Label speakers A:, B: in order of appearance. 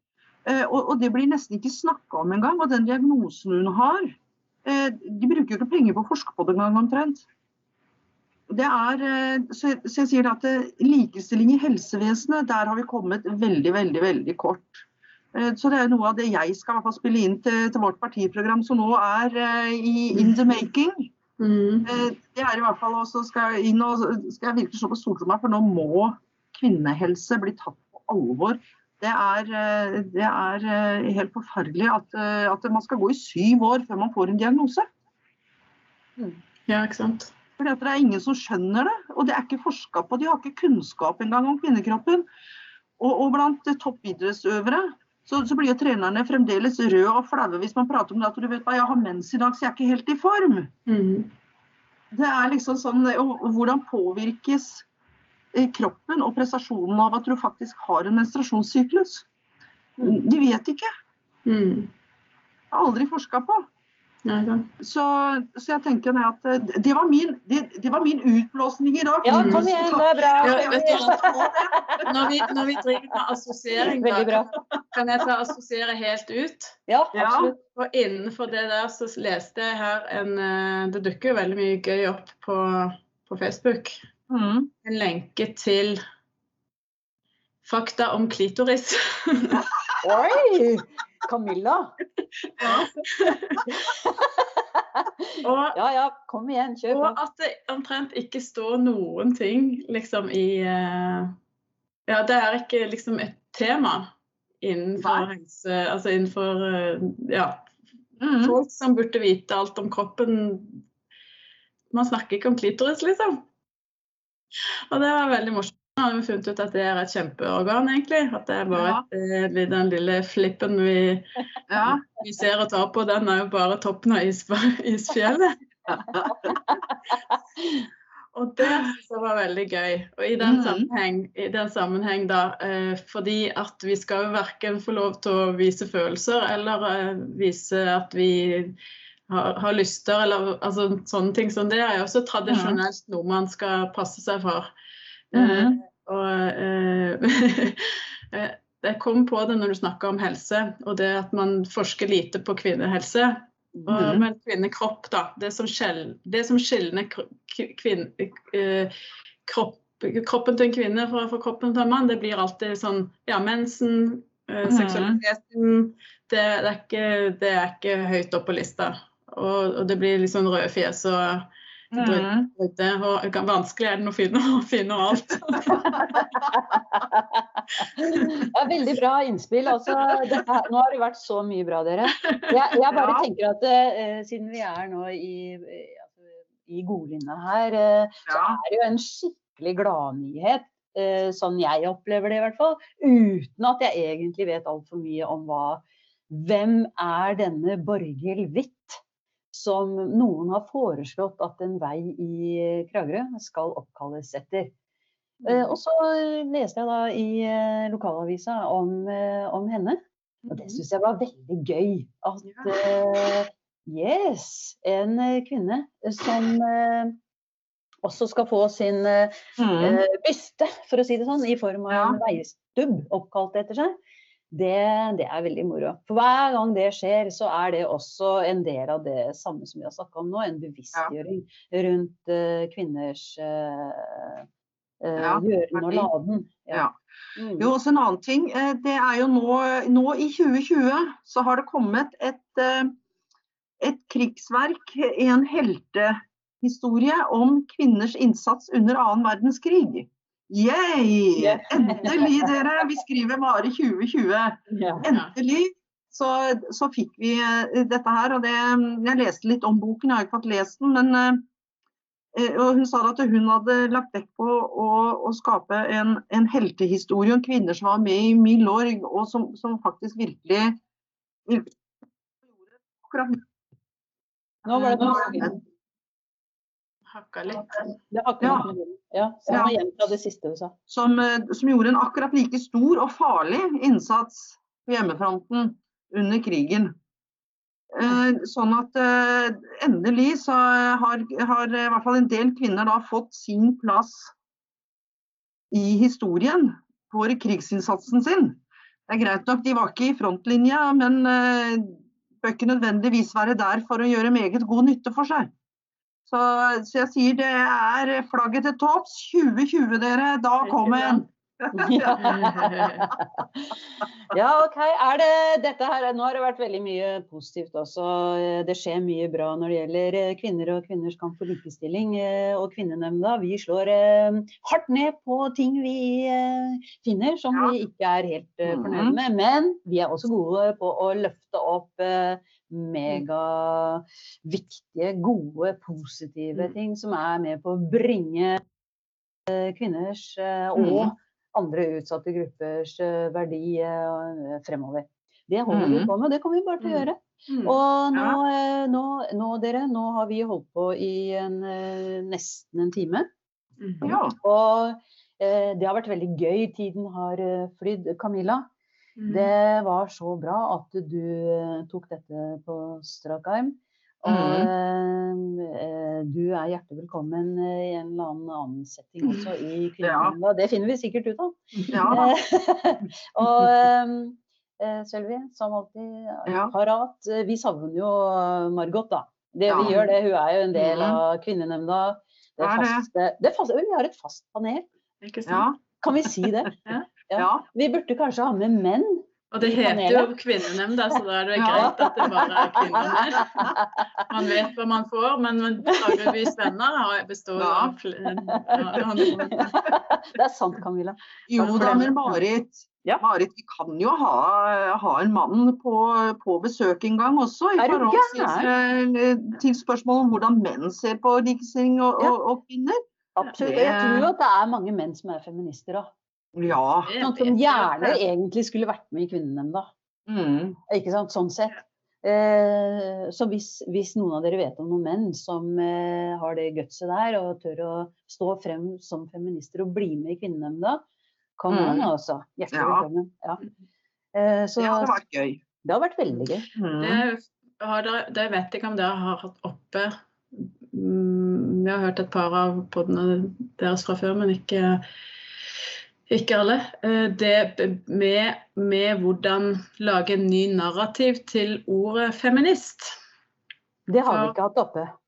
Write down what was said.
A: Eh, Og, og det blir nesten ikke snakka om engang. Og den diagnosen hun har De bruker jo ikke penger på å forske på det engang omtrent. Det er, eh, så, jeg sier at eh, Likestilling i helsevesenet, der har vi kommet veldig, veldig veldig kort. Eh, Så Det er noe av det jeg skal spille inn til, til vårt partiprogram, som nå er i in the making.
B: Mm.
A: Det er i hvert fall også skal jeg inn og skal jeg virkelig slå på stortromma, for nå må kvinnehelse bli tatt på alvor. Det er, det er helt forferdelig at, at man skal gå i syv år før man får en diagnose.
B: Ja, ikke sant.
A: Fordi Det er ingen som skjønner det, og det er ikke forska på. De har ikke kunnskap engang om kvinnekroppen. Og, og blant toppidrettsøvere så, så blir jo trenerne fremdeles røde og flaue hvis man prater om det at du vet hva, jeg har mens i dag, så jeg er ikke helt i form.
B: Mm.
A: det er liksom sånn og, og Hvordan påvirkes eh, kroppen og prestasjonen av at du faktisk har en menstruasjonssyklus? De vet ikke.
B: Mm.
A: Det har aldri forska på. Så, så jeg tenker det at eh, det var min, det, det var min utblåsning i dag.
C: Ja, kom igjen, det er bra.
B: Ja, vet du Når vi, når vi driver med assosiering, da, kan jeg ta assosiere helt ut.
C: Ja,
A: Ja.
C: absolutt.
B: Og innenfor det der så leste jeg her en eh, Det dukker jo veldig mye gøy opp på, på Facebook.
A: Mm.
B: En lenke til fakta om klitoris.
C: Oi! Camilla.
B: og,
C: Ja ja, kom igjen, kjør på.
B: og at det omtrent ikke står noen ting liksom i eh, Ja, det er ikke liksom et tema innenfor
A: Nei.
B: helse Altså innenfor eh, Ja,
A: Mm.
B: folk som burde vite alt om kroppen. Man snakker ikke om klitoris, liksom. Og det var veldig morsomt. Har vi funnet ut at det er et kjempeorgan, egentlig. At det er bare et, eh, den lille flippen vi,
A: Ja.
B: vi ser og tar på, den er jo bare toppen av is, isfjellet. Og det synes jeg var veldig gøy. Og i den
A: Mhm.
B: sammenheng, i den sammenheng da, eh, fordi at vi skal jo verken få lov til å vise følelser eller eh, vise at vi har, har lyster, eller altså, sånne ting som det er jo også tradisjonelt noe man skal passe seg for. Mm
A: Mhm.
B: Og eh, eh, jeg kom på det når du snakka om helse, og det at man forsker lite på kvinnehelse. Og,
A: mm.
B: men kvinnekropp, da. Det som, skjel, det som skiller kro- eh, kropp, kroppen til en kvinne fra, fra kroppen til en mann, det blir alltid sånn Ja, mensen, eh,
A: Mhm.
B: seksualiteten det, det, er ikke, det er ikke høyt opp på lista. Og, og det blir litt sånn røde fjes og
A: Mm.
B: Og kan- vanskelig er det å finne, å finne alt.
C: Ja, veldig bra innspill. Altså, det er, nå har det vært så mye bra, dere. Jeg, jeg bare
A: Ja.
C: tenker at uh, siden vi er nå i, altså, i godlinja her, eh, så er det jo en skikkelig gladnyhet. Uh, sånn jeg opplever det i hvert fall. Uten at jeg egentlig vet altfor mye om hva Hvem er denne Borghild Hvitt? Som noen har foreslått at en vei i Kragerø skal oppkalles etter. Eh, og så leste jeg da i eh, lokalavisa om, eh, om henne. Og det syns jeg var veldig gøy. At yes, en kvinne som også skal få sin
A: Mm.
C: byste, for å si det sånn, i form av en veistubb oppkalt etter seg. Det, det er veldig moro. For hver gang det skjer, så er det også en del av det samme som vi har snakka om nå, en bevisstgjøring rundt uh, kvinners uh,
A: Ja,
C: gjøren og laden.
A: Ja.
C: Mm.
A: Jo, også en annen ting. Det er jo nå, nå i 2020 så har det kommet et, et krigsverk, en heltehistorie om kvinners innsats under annen verdenskrig. Yay! Endelig, dere! Vi skriver bare 2020. Endelig så, så fikk vi eh, dette her. Og det, jeg leste litt om boken, jeg har ikke fått lest den. Men eh, og hun sa at hun hadde lagt vekt på å, å skape en, en heltehistorie om kvinner som var med i Milorg, og som, som faktisk virkelig, virkelig
C: Nå var det noe
B: Hakka litt.
C: Det hakka ikke
A: Ja.
C: med det. Ja, så jeg må gjenta det siste du sa.
A: som, eh, som gjorde en akkurat like stor og farlig innsats på hjemmefronten under krigen. Eh, sånn at eh, endelig så har, har i hvert fall en del kvinner da fått sin plass i historien for krigsinnsatsen sin. Det er greit nok, de var ikke i frontlinja, men bør ikke nødvendigvis være der for å gjøre meget god nytte for seg. Så, så jeg sier det er flagget til topps. 2020, dere. Da kommer en.
C: Ja, OK. Er det dette her Nå har det vært veldig mye positivt også. Det skjer mye bra når det gjelder eh, kvinner og kvinners kamp for likestilling. eh, Og Kvinnenemnda vi slår eh, hardt ned på ting vi finner som vi ikke er helt fornøyd med. Men vi er også gode på å løfte opp megaviktige, gode, positive
A: Mm.
C: ting som er med på å bringe eh, kvinners eh, og
A: Mm.
C: andre utsatte gruppers eh, verdi fremover. Det holder vi på med, det kommer vi bare til å
B: Mm.
C: gjøre.
B: Mm.
C: Og nå, nå, nå, dere, nå har vi holdt på i en, nesten en time.
A: Ja.
C: Og eh, det har vært veldig gøy. Tiden har flydd. Camilla,
B: Mm.
C: det var så bra at du eh, tok dette på strak arm. Og eh, du er hjertelig velkommen eh, i en eller annen annen setting også i Kvinnenemnda. Det finner vi sikkert ut av.
A: ja
C: og eh, eh, Sølvi, som alltid
A: Ja.
C: parat. Eh, Vi savner jo Margot, da. Det, vi gjør det. Hun er jo en del
A: Mhm.
C: av Kvinnenemnda. Det
A: det?
C: faste, det faste, vi har et fast panel.
A: Ja.
C: Kan vi si det?
B: Ja.
A: ja.
C: Vi burde kanskje ha med menn.
B: Og det heter jo kvinnenemnd, så da er det greit at det bare er kvinner der. Man vet hva man får, men dagevis venner har består av
C: Det er sant, Camilla.
A: Jo da, men Marit,
C: Ja.
A: Marit, vi kan jo ha, ha en mann på, på besøk en gang også. I
C: Er du
A: forhold til, eh, til spørsmål om hvordan menn ser på likestilling og,
C: Ja.
A: og, og kvinner.
C: Absolutt. Jeg tror jo at det er mange menn som er feminister òg.
A: Ja.
C: Sånn som gjerne egentlig skulle vært med i Kvinnenemnda.
A: Mm.
C: Ikke sant? Sånn sett. Eh, så hvis, hvis noen av dere vet om noen menn som eh, har det gutset der og tør å stå frem som feminister og bli med i Kvinnenemnda, kom
A: Mm.
C: an altså. Hjertelig
A: Ja.
C: velkommen. Ja. Eh, så
A: Det hadde vært gøy.
C: det har vært veldig gøy.
A: Mm.
B: Det, har dere, det vet jeg ikke om dere har hatt oppe. Mm, Vi har hørt et par av podene deres fra før, men ikke, ikke alle. Eh, Det med, med hvordan lage en ny narrativ til ordet feminist.
C: Det har vi ikke hatt oppe.